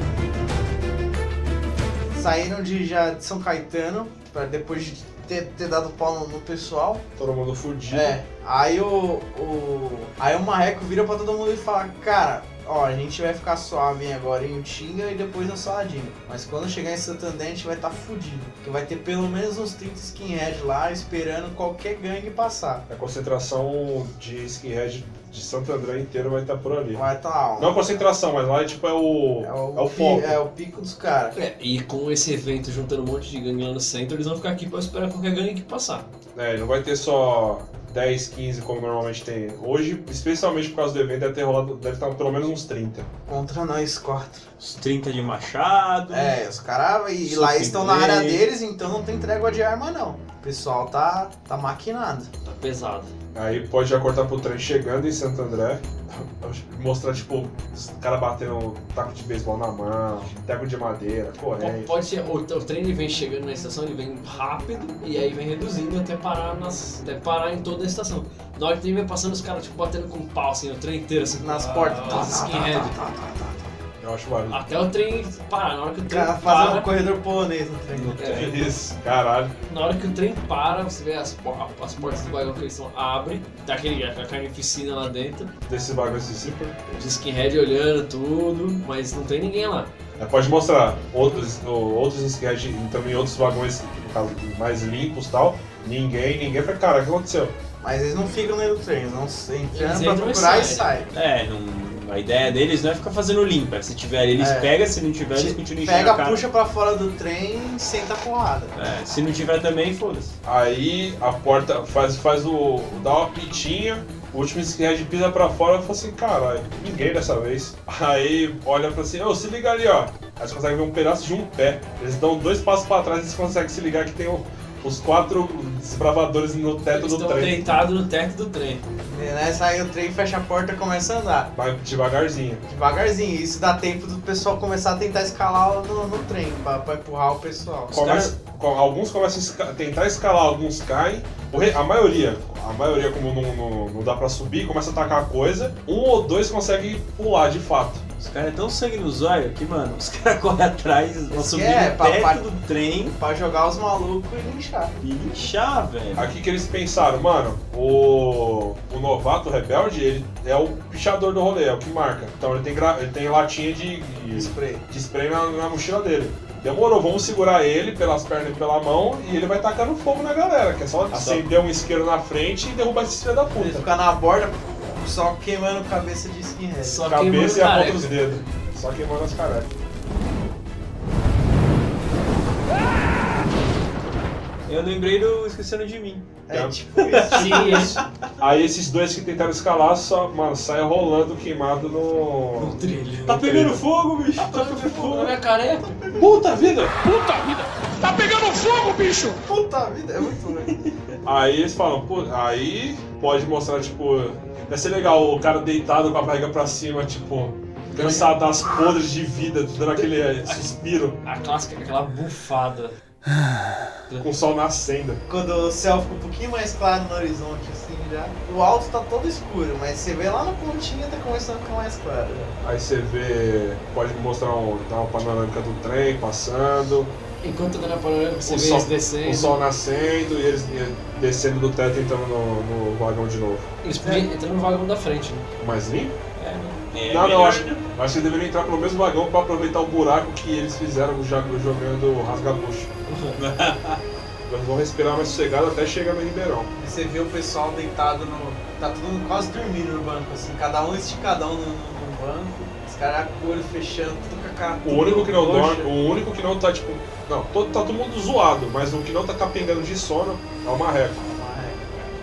Saíram de, já de São Caetano, pra depois de ter, ter dado pau no, no pessoal. Todo mundo fudido. É, aí o, o. Aí o Marreco vira pra todo mundo e fala, cara, ó, a gente vai ficar suave hein, agora em Utinga e depois na Saladinho. Mas quando chegar em Santander a gente vai estar tá fudido. Porque vai ter pelo menos uns 30 skinhead lá esperando qualquer gangue passar. A concentração de skinhead de Santo André inteiro vai estar por ali. Vai tá lá, ó. Não a concentração, mas lá é tipo é o. É o, pi- foco. é o pico dos caras. É, e com esse evento juntando um monte de gangue lá no centro, eles vão ficar aqui pra esperar qualquer gangue que passar. É, não vai ter só 10, 15 como normalmente tem. Hoje, especialmente por causa do evento, deve ter rolado, deve estar pelo menos uns 30. Contra nós quatro. Os 30 de machado. É, os caras. E lá eles estão na área deles, então não tem trégua de arma não. O pessoal tá, tá maquinado. Tá pesado. Aí pode já cortar pro trem chegando em Santo André, mostrar, tipo, os caras batendo um taco de beisebol na mão, taco de madeira, Po- É corrente. Pode ser, o, o trem ele vem chegando na estação, ele vem rápido e aí vem reduzindo até parar, nas, até parar em toda a estação. Na hora que o trem vem passando, os caras tipo batendo com pau, assim, o trem inteiro, assim, Nas ah, portas. Tá, os skinhead. Eu acho barulho. Até o trem parar, na hora que o O trem cara para. fazendo um corredor polonês no trem. É É. isso, caralho. Na hora que o trem para, você vê as, por- as portas do vagão que eles estão abrem, tá aquele, a carnificina lá dentro, Desse bagulho assim, se dissipa. os skinhead olhando tudo, mas não tem ninguém lá. Aí É, Pode mostrar outros, o- outros skinhead e também outros vagões, no caso, mais limpos e tal. Ninguém, ninguém foi, cara, o que aconteceu? Mas eles não ficam dentro do trem, eles não se Eles entram pra entram e procurar e saem. saem. É, não- a ideia deles não é ficar fazendo limpa. Se tiver, eles É. pegam, se não tiver, eles continuam enchendo a Pega, cara. puxa pra fora do trem e senta a porrada. É, se não tiver também, foda-se. Aí a porta faz, faz o. dá uma pitinha, o último skinhead pisa pra fora e fala assim, caralho, ninguém dessa vez. Aí olha e fala assim, ô, se liga ali, ó. Aí você consegue ver um pedaço de um pé. Eles dão dois passos pra trás e eles conseguem se ligar que tem o- os quatro desbravadores no teto Eles do estão trem. deitados no teto do trem. E, né, sai o trem, fecha a porta e começa a andar. Vai devagarzinho. Devagarzinho, isso dá tempo do pessoal começar a tentar escalar o- no, no trem, pra, pra empurrar o pessoal. Começa- co- alguns começam a esca- tentar escalar, alguns caem. O re- a maioria, a maioria como não, não- não dá pra subir, começa a atacar a coisa. Um ou dois conseguem pular de fato. Os caras é tão sangue no zóio que, mano, os caras correm atrás, vão subir é, no pra- teto pra- do trem Pra jogar os malucos e linchar. e inchar, velho. Aqui que eles pensaram, mano, o, o novato o rebelde, ele é o pichador do rolê, é o que marca. Então ele tem, gra- ele tem latinha de, de, Spray. de spray na, na mochila dele. Demorou, vamos segurar ele pelas pernas e pela mão e ele vai tacando fogo na galera, que é só acender um isqueiro na frente e derrubar esse filho da Ele puta. fica na borda, só queimando cabeça de skinhead. Só Cabeça e a queimando ponta dos careca. dedos. Só queimando as caras. Eu lembrei do Esquecendo de Mim. É tipo isso. Sim, isso. Tá Aí esses dois que tentaram escalar, só, mano, sai rolando queimado no. Trilho. Tá pegando fogo, bicho! Tá pegando Na fogo! minha é careca. Puta vida! Tá pegando fogo, bicho! Puta vida, é muito ruim. Aí eles falam, pô, aí pode mostrar, tipo, vai ser legal o cara deitado com a barriga pra cima, tipo, cansado das podres de vida, dando aquele suspiro A clássica, aquela bufada. com o sol nascendo. Quando o céu fica um pouquinho mais claro no horizonte, assim já. O alto tá todo escuro, mas você vê lá na pontinha tá começando a ficar mais claro. Aí você vê, pode mostrar um, dar uma panorâmica do trem passando, Enquanto tá na panorâmica, você o, vê sol, eles descendo. o sol nascendo e eles e descendo do teto e entrando no, no vagão de novo. Eles podiam entrar no vagão da frente, né? Mais limpo? É, né? É, não, não, melhor acho, acho que deveria entrar pelo mesmo vagão pra aproveitar o buraco que eles fizeram já jogando rasgabucho. Nós vamos respirar mais sossegado até chegar no Ribeirão. E você vê o pessoal deitado no. Tá todo mundo quase dormindo no banco, assim, cada um esticadão no, no, no banco, os caras com o olho fechando, tudo com a cara. O único que não roxa. dorme, o único que não tá tipo. Não, todo, tá todo mundo zoado, mas o que não tá capengando de sono é o Marreco.